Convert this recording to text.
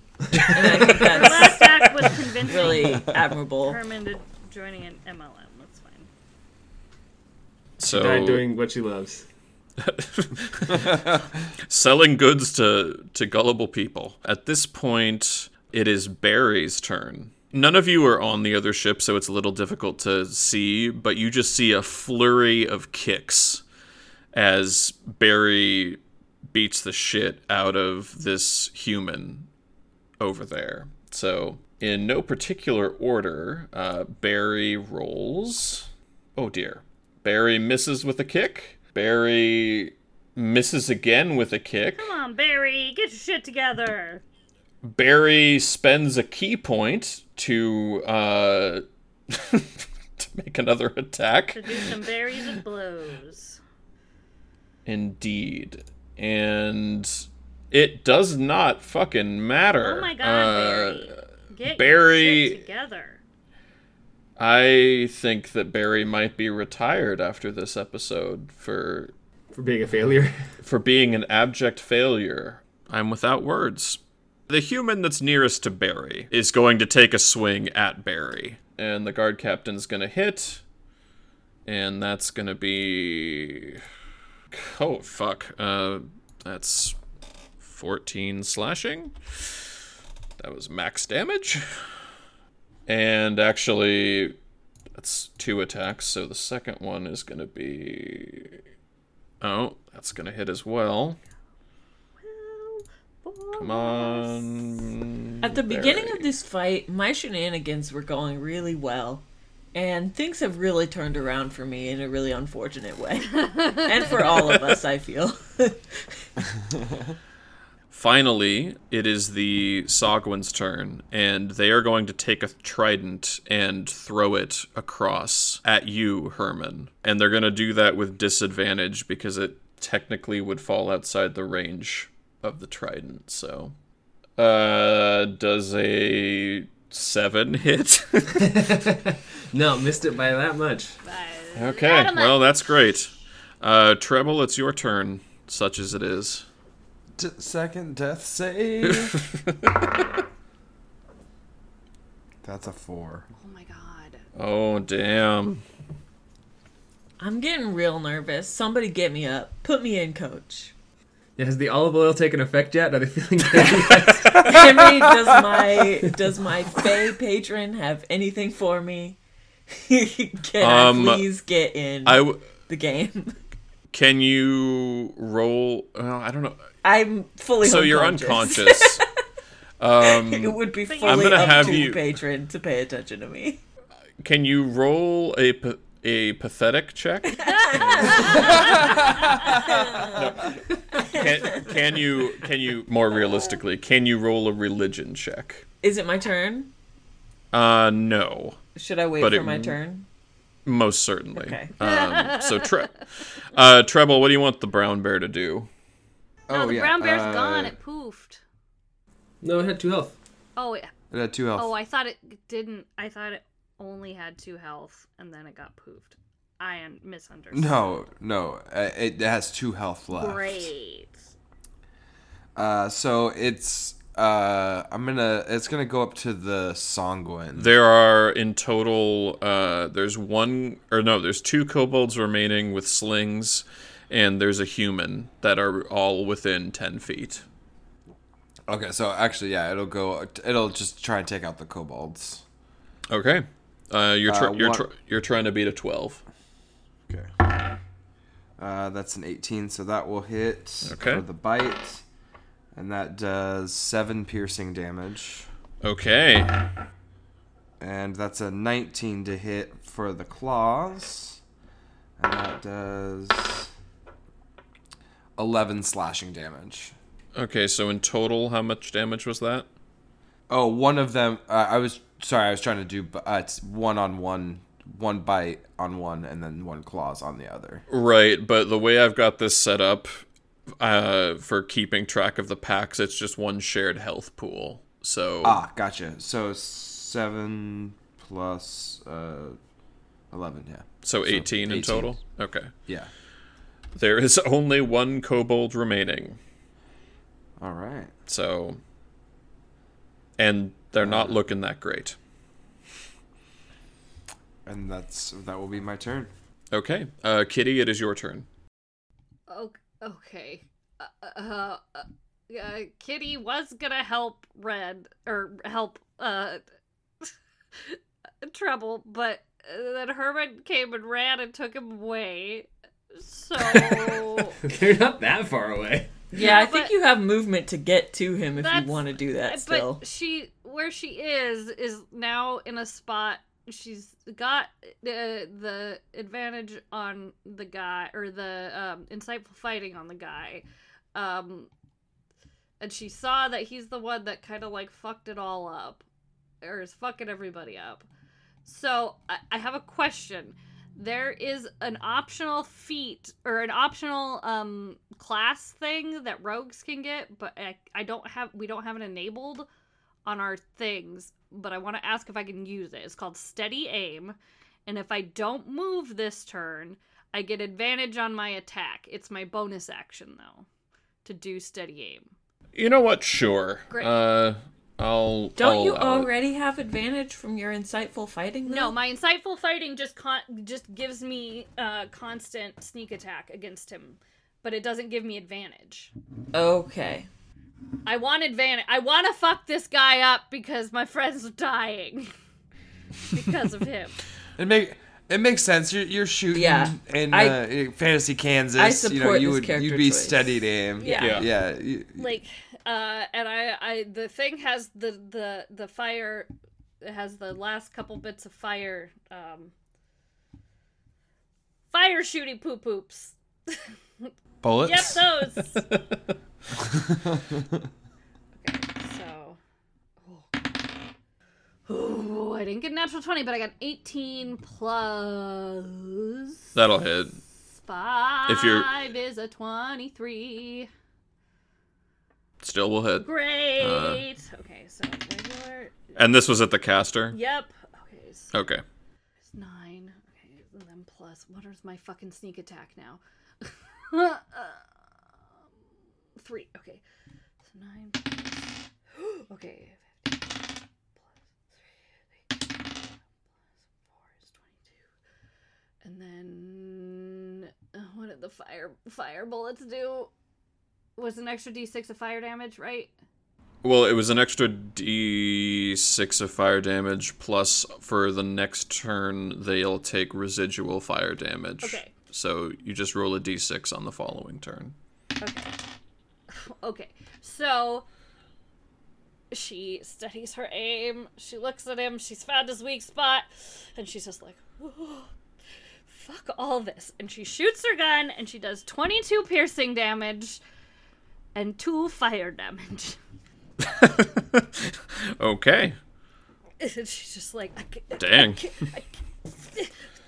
and I think Her that's last act was convincing really admirable. Herman to joining an MLM. That's fine. So Died doing what she loves. selling goods to to gullible people. At this point, it is Barry's turn. None of you are on the other ship, so it's a little difficult to see, but you just see a flurry of kicks as Barry beats the shit out of this human over there. So, in no particular order, uh, Barry rolls. Oh dear. Barry misses with a kick. Barry misses again with a kick. Come on, Barry, get your shit together. Barry spends a ki point to uh, to make another attack. To do some berries and blows. Indeed. And it does not fucking matter. Oh my god, Uh, Barry. Get Barry- your shit together. I think that Barry might be retired after this episode for For being a failure. for being an abject failure. I'm without words. The human that's nearest to Barry is going to take a swing at Barry, and the guard captain's going to hit, and that's going to be oh fuck. Uh, that's 14 slashing. That was max damage. And actually, that's two attacks, so the second one is to be. Oh, that's to hit as well. Come on. At the beginning of this fight, my shenanigans were going really well. And things have really turned around for me in a really unfortunate way. and for all of us, I feel. Finally, it is the Sahuagin's turn, and they are going to take a trident and throw it across at you, Herman. And they're going to do that with disadvantage because it technically would fall outside the range of the trident. So, uh, does a seven hit? no, missed it by that much. okay, Adam, well, that's great. Uh, Treble, it's your turn, such as it is. D- second death save. That's a four. Oh my god. Oh, damn. I'm getting real nervous. Somebody get me up. Put me in, coach. Yeah, has the olive oil taken effect yet? Are they feeling good? Henry, does my does my Fey patron have anything for me? Can Um, I please get in I w- the game? Can you roll? Well, I don't know. I'm fully So you're unconscious. um, It would be fully I'm gonna up have to you- the patron to pay attention to me. can you roll a pa- a pathetic check? No. Can, can you can you more realistically? Can you roll a religion check? Is it my turn? Uh, no, Should I wait But for it- my turn? most certainly. Okay. Um, so tre- uh, treble, what do you want the brown bear to do? No, oh the yeah. brown bear's uh, gone. It poofed. no, it had two health. Oh, it, It had two health. oh, I thought it didn't. I thought it only had two health, and then it got poofed. I un- misunderstood. no, no. Uh, it has two health left. Great. Uh, so it's uh, I'm gonna it's gonna go up to the Sahuagin. There are in total, uh, there's one, or no, there's two kobolds remaining with slings, and there's a human that are all within 10 feet. Okay, so actually, yeah, it'll go. It'll just try and take out the kobolds. Okay. Uh, you're, tr- Uh, you're, tr- you're trying to beat a 12. Okay. Uh, that's an 18, so that will hit Okay. for the bite, and that does seven piercing damage, Okay. and that's a 19 to hit for the claws, and that does 11 slashing damage. Okay, so in total, how much damage was that? Oh, one of them. Uh, I was sorry. I was trying to do. Uh, it's one on one, one bite on one, and then one claws on the other. Right, but the way I've got this set up uh, for keeping track of the packs, it's just one shared health pool. So Ah, gotcha. So seven plus uh, eleven. Yeah. so 18 in 18. total? Okay. Yeah. There is only one kobold remaining. All right. So, and they're not looking that great. And that's that will be my turn. Okay, uh, Kitty, it is your turn. Okay. Uh, uh, uh, uh, Kitty was gonna help Red or help uh Trouble, but uh, then Herman came and ran and took him away. So They're not that far away. Yeah, I think you have movement to get to him if you want to do that but still. she where she is is now in a spot she's got uh, the advantage on the guy or the um, insightful fighting on the guy um and she saw that he's the one that kind of like fucked it all up, or is fucking everybody up. So I, I have a question. There is an optional feat or an optional um class thing that rogues can get, but I, I don't have we don't have it enabled on our things. But I want to ask if I can use it. It's called Steady Aim, and if I don't move this turn, I get advantage on my attack. It's my bonus action though to do Steady Aim. You know what? Sure. Great. Uh, I'll. Don't I'll you allow it. already have advantage from your insightful fighting? Though? No, my insightful fighting just con- just gives me uh, constant sneak attack against him, but it doesn't give me advantage. Okay. I want advantage. I want to fuck this guy up because my friend's are dying because of him. It make it makes sense. You're, you're shooting Yeah, in I- uh, fantasy Kansas. I you know, support you this would character you'd be choice. steady to aim. Yeah. Yeah. yeah. Like, uh, and I, I, the thing has the the the fire, it has the last couple bits of fire, um, fire shooting poop poops. Bullets. Yep, those. okay, so. Oh. Ooh, I didn't get natural 20, but I got 18 plus. That'll hit. 5 If you're- is a 23. Still will hit. Great. Uh, okay, so regular. And this was at the caster. Yep. Okay, so Okay. it's 9. Okay, and then plus. What is my fucking sneak attack now? Uh, 3. Okay. So 9. okay. plus 3 plus 4 is 22. And then uh, what did the fire fire bullets do? Was an extra d6 of fire damage, right? Well, it was an extra d6 of fire damage, plus for the next turn, they'll take residual fire damage. Okay. So you just roll a d6 on the following turn. Okay. Okay. So she studies her aim. She looks at him. She's found his weak spot, and she's just like, "Oh, "Fuck all this!" And she shoots her gun, and she does twenty-two piercing damage and two fire damage. okay. And she's just like, I can't, Dang. I can't, I can't,